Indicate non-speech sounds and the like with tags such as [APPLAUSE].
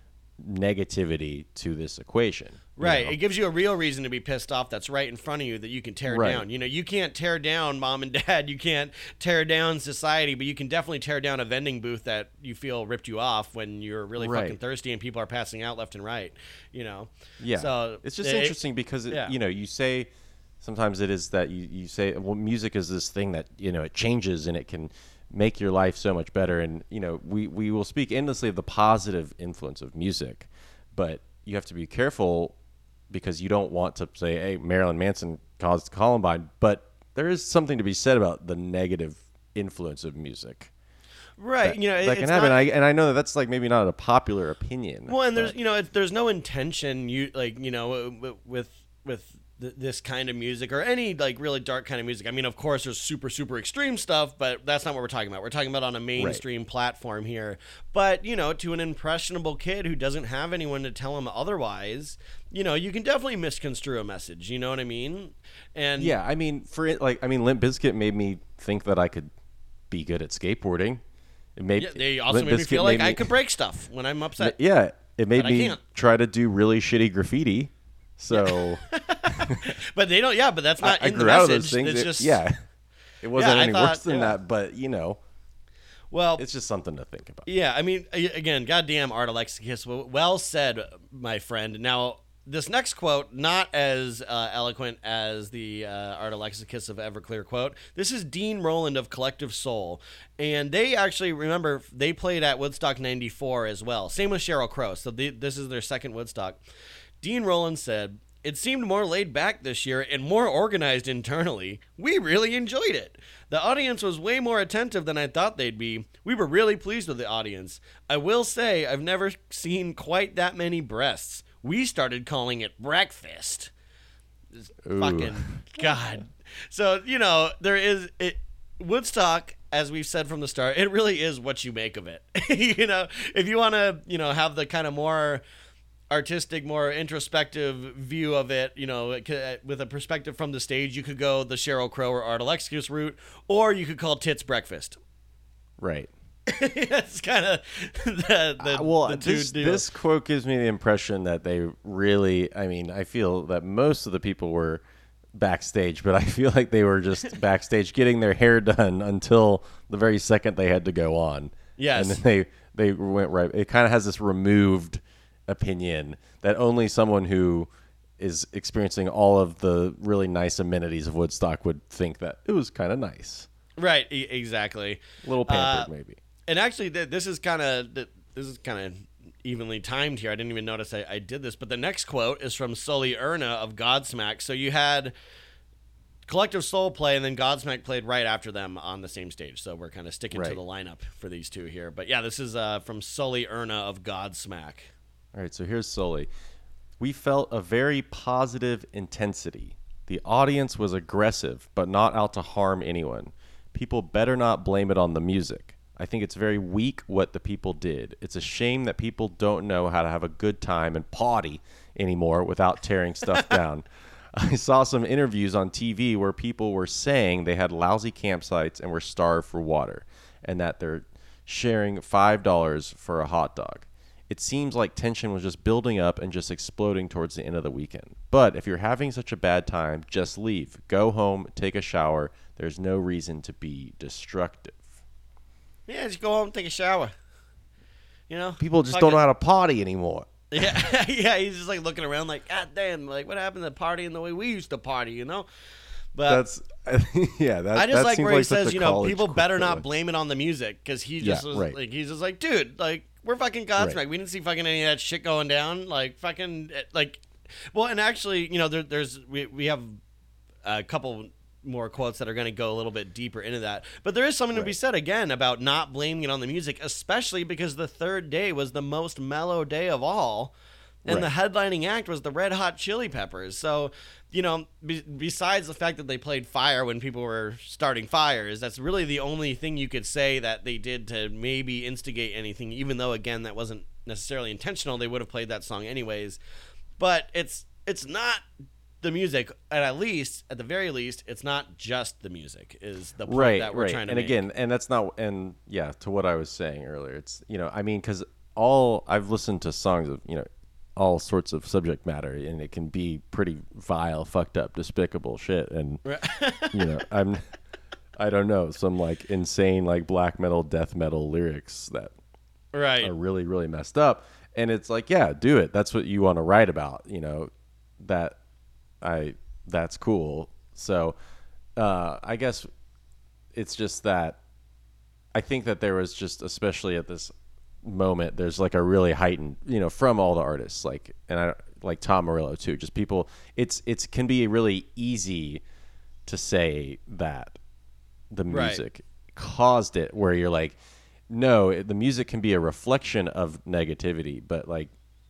negativity to this equation. you Right. know? It gives you a real reason to be pissed off that's right in front of you that you can tear Right. down. You know, you can't tear down mom and [LAUGHS] dad. You can't tear down society, but you can definitely tear down a vending booth that you feel ripped you off when you're really Right. fucking thirsty and people are passing out left and right. You know? Yeah. So it's just it- interesting because it, yeah. you know you say sometimes it is that you, you say well music is this thing that you know it changes and it can make your life so much better and you know we we will speak endlessly of the positive influence of music but you have to be careful because you don't want to say hey Marilyn Manson caused Columbine but there is something to be said about the negative influence of music Right. that, you know, that can happen not- I, and I know that that's like maybe not a popular opinion Well, and there's you know it, there's no intention you like you know with with th- this kind of music or any like really dark kind of music. I mean, of course, there's super super extreme stuff, but that's not what we're talking about. We're talking about on a mainstream platform here. But you know, to an impressionable kid who doesn't have anyone to tell him otherwise, you know, you can definitely misconstrue a message. You know what I mean? And Yeah, I mean, for it, like, I mean, Limp Bizkit made me think that I could be good at skateboarding. It made yeah, they also Limp made me feel like made I could break stuff when I'm upset. Yeah, it made me try to do really shitty graffiti. So [LAUGHS] [LAUGHS] But they don't. Yeah, but that's I, not I in the grew out of those things. It's It- just yeah, it wasn't I any thought- worse than yeah. that. But you know, Well, it's just something to think about. Yeah, I mean, again, goddamn Art Alexakis. Well well said, my friend. Now, this next quote, not as uh, eloquent as the uh, Art Alexakis of Everclear quote. This is Dean Roland of Collective Soul. And they actually, remember, they played at Woodstock 94 as well. Same with Sheryl Crow. So the, this is their second Woodstock. Dean Roland said, it seemed more laid back this year and more organized internally. We really enjoyed it. The audience was way more attentive than I thought they'd be. We were really pleased with the audience. I will say, I've never seen quite that many breasts. We started calling it breakfast. Fucking [LAUGHS] God. So, you know, there is it Woodstock, as we've said from the start, it really is what you make of it. [LAUGHS] you know, if you want to, you know, have the kind of more artistic, more introspective view of it, you know, it could- with a perspective from the stage, you could go the Sheryl Crow or Art Alexis route, or you could call Tits Breakfast. Right. [LAUGHS] That's kind of the, the, Uh, well, the two this, this quote gives me the impression that they really. I mean, I feel that most of the people were backstage, but I [LAUGHS] feel like they were just [LAUGHS] backstage getting their hair done until the very second they had to go on. Yes. and then they they went right. It kind of has this removed opinion that only someone who is experiencing all of the really nice amenities of Woodstock would think that it was kind of nice, right, e- exactly. a little pampered Uh, maybe. and actually th- this is kind of this is kind of evenly timed here. I didn't even notice I, I did this. But the next quote is from Sully Erna of Godsmack. So you had Collective Soul play, and then Godsmack played right after them on the same stage. So we're kind of sticking to the lineup for these two here. But yeah, this is uh, from Sully Erna of Godsmack. All right, so here's Sully. We felt a very positive intensity. The audience was aggressive, but not out to harm anyone. People better not blame it on the music. I think it's very weak what the people did. It's a shame that people don't know how to have a good time and party anymore without tearing stuff [LAUGHS] down. I saw some interviews on TV where people were saying they had lousy campsites and were starved for water, and that they're sharing $5 for a hot dog. It seems like tension was just building up and just exploding towards the end of the weekend. But if you're having such a bad time, just leave. Go home, take a shower. There's no reason to be destructive. Yeah, just go home and take a shower. You know, People just don't know how to party anymore. [LAUGHS] Yeah, [LAUGHS] yeah. He's just like looking around, like, God damn, like what happened to partying the way we used to party? You know. But That's [LAUGHS] yeah. That's that, I just that like where he a says, you know, people better not blame it on the music because he just Yeah, was right. like, he's just like, dude, like we're fucking Godsmack. Right. We didn't see fucking any of that shit going down. Like fucking eh, like, well, and actually, you know, there, there's we we have a couple more quotes that are going to go a little bit deeper into that. But there is something to be said again about not blaming it on the music, especially because the third day was the most mellow day of all. And the headlining act was the Red Hot Chili Peppers. So, you know, be- besides the fact that they played fire when people were starting fires, that's really the only thing you could say that they did to maybe instigate anything, even though, again, that wasn't necessarily intentional. They would have played that song anyways. But it's it's not the music, and at least, at the very least, it's not just the music, is the point right, that we're right. trying to and make. again, and that's not, and yeah, to what I was saying earlier, it's you know, I mean, because all I've listened to songs of you know all sorts of subject matter, and it can be pretty vile, fucked up, despicable shit, and you know, [LAUGHS] I'm, I don't know, some like insane like black metal, death metal lyrics that right. are really really messed up. And it's like yeah do it. That's what you want to write about you know that i that's cool. So uh i guess it's just that i think that there was just especially at this moment there's like a really heightened you know from all the artists like and i like tom morello too just people it's it's can be really easy to say that the Right. music caused it where you're like no the music can be a reflection of negativity but like